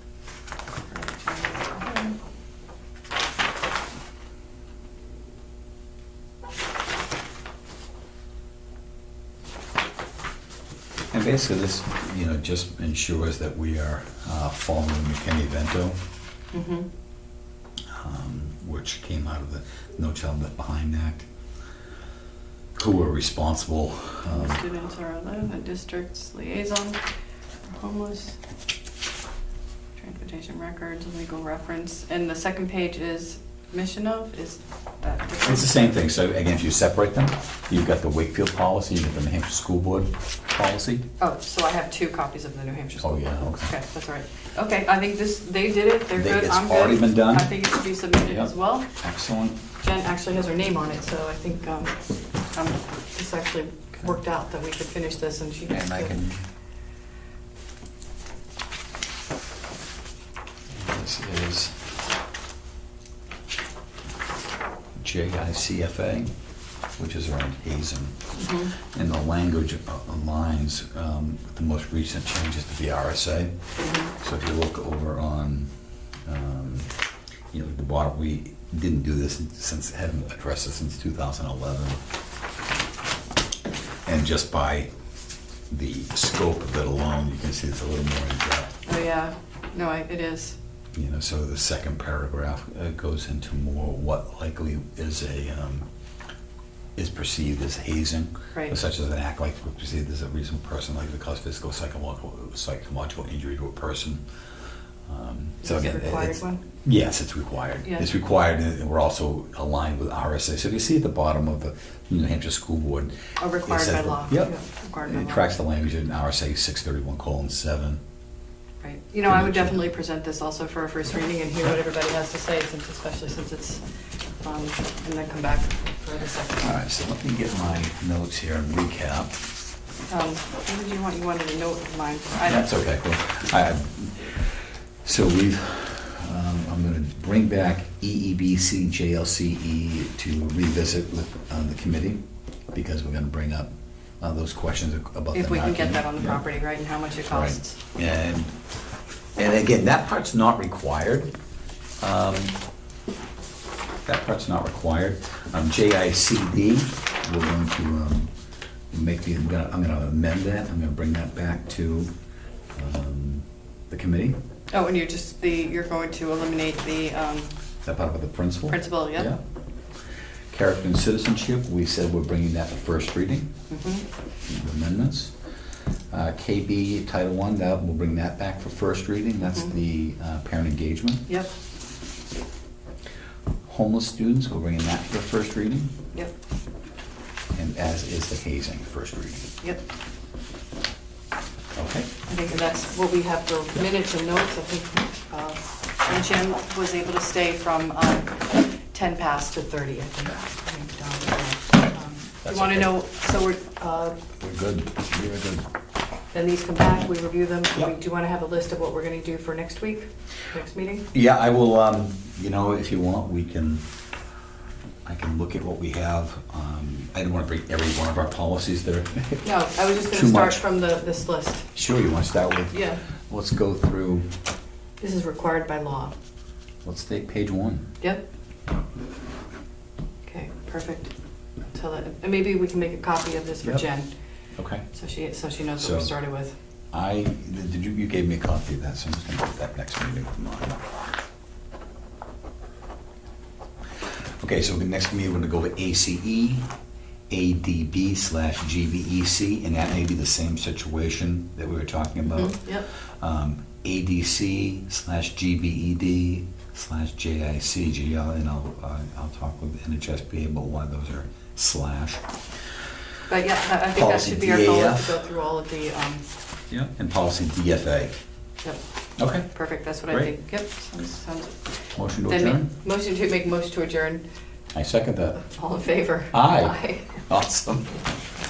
And basically, this, you know, just ensures that we are uh, following McKinney-Vento, Mm-hmm. um, which came out of the No Child Left Behind Act, who were responsible. um, Students are allowed, the district's liaison, for homeless, transportation records, legal reference, and the second page is mission of, is that different? It's the same thing, so again, if you separate them, you've got the Wakefield policy, you've got the New Hampshire School Board policy. Oh, so I have two copies of the New Hampshire Oh, School. yeah, okay. Okay, that's all right. Okay, I think this, they did it, they're They- good, it's I'm good. already been done? I think it should be submitted as Yep. well. Excellent. Jen actually has her name on it, so I think, um, um, this actually worked out that we could finish this and she. And I can. This is JICFA, which is around hazing. Mhm. And the language aligns um, with the most recent changes to the RSA. Mhm. So if you look over on, um, you know, the bottom, we didn't do this since, hadn't addressed this since 2011. And just by the scope of it alone, you can see it's a little more in depth. Oh, yeah, no, I- it is. You know, so the second paragraph uh, goes into more what likely is a, um, is perceived as hazing. Right. Such as an act like to be perceived as a reasonable person likely to cause physical, psychological, psychological injury to a person. Um, So It's a again, it- required it's, one? yes, it's required. Yeah. It's required, and we're also aligned with RSA. So if you see at the bottom of the New Hampshire School Board. Oh, it required says- by law. Yep. Yeah, required by It law. tracks the language in RSA six thirty-one colon seven. Right. You know, I would Convention. definitely present this also for a first reading and hear what everybody has to say, since, especially since it's, um, and then come back for the second. All right, so let me get my notes here and recap. Um, what did you want? You wanted a note of mine. I- That's okay, cool. I- So we've, um, I'm gonna bring back E EEBC, JLCE E to revisit with uh, the committee, because we're gonna bring up uh, those questions about the. If we can get knocking. that on the Yeah. property, right, and how much it Right. costs. And, and again, that part's not required. Um, That part's not required. Um, JICD, we're going to um, make the, I'm gonna I'm gonna amend that, I'm gonna bring that back to um, the committee, Oh, and you're just the, you're going to eliminate the, um, Is that part of the principal. Principal, yeah. Character and citizenship, we said we're bringing that to first reading, mhm. amendments. Uh, KB Title I, that, we'll bring that back for first reading, that's Mhm. the uh, parent engagement. yep, homeless students, we're bringing that for first reading, yep, and as is the hazing, first reading. yep. Okay? I think that's what we have for minutes and notes. I think, uh, and Jim was able to stay from um, 10 past to 30, I think. I think. Don, uh, um, That's You want to okay. know, so we're, uh, We're good, we're good. then these come back, we review them. Yep. We Do you want to have a list of what we're going to do for next week, next meeting? Yeah, I will, um, you know, if you want, we can, I can look at what we have. Um, I don't want to break every one of our policies there. No, I was just going to Too start much. from the, this list. Sure, you want to start with? Yeah. Let's go through, This is required by law. let's take page one. Yep. Okay, perfect. Tell it, and maybe we can make a copy of this for Yep. Jen, Okay. so she, so she knows what we So- started with. I, did you, you gave me a copy of that, so I'm just gonna put that next meeting with mine. Okay, so the next meeting, we're gonna go with ACE, ADB slash GBEC, and that may be the same situation that we were talking about. Mhm, Yep. Um, ADC slash GBED slash JICGL, and I'll, uh, I'll talk with NHSBA about why those are slash. But yeah, I- I think that Policy should be our goal, is DAF. to go through all of the, um, Yep. And policy DFA. yep, Okay. perfect, that's what I Great. think. Yep, sounds, sounds. Motion to Then ma- adjourn? Motion to make motion to adjourn, I second that. all in favor? Aye. Awesome. Aye.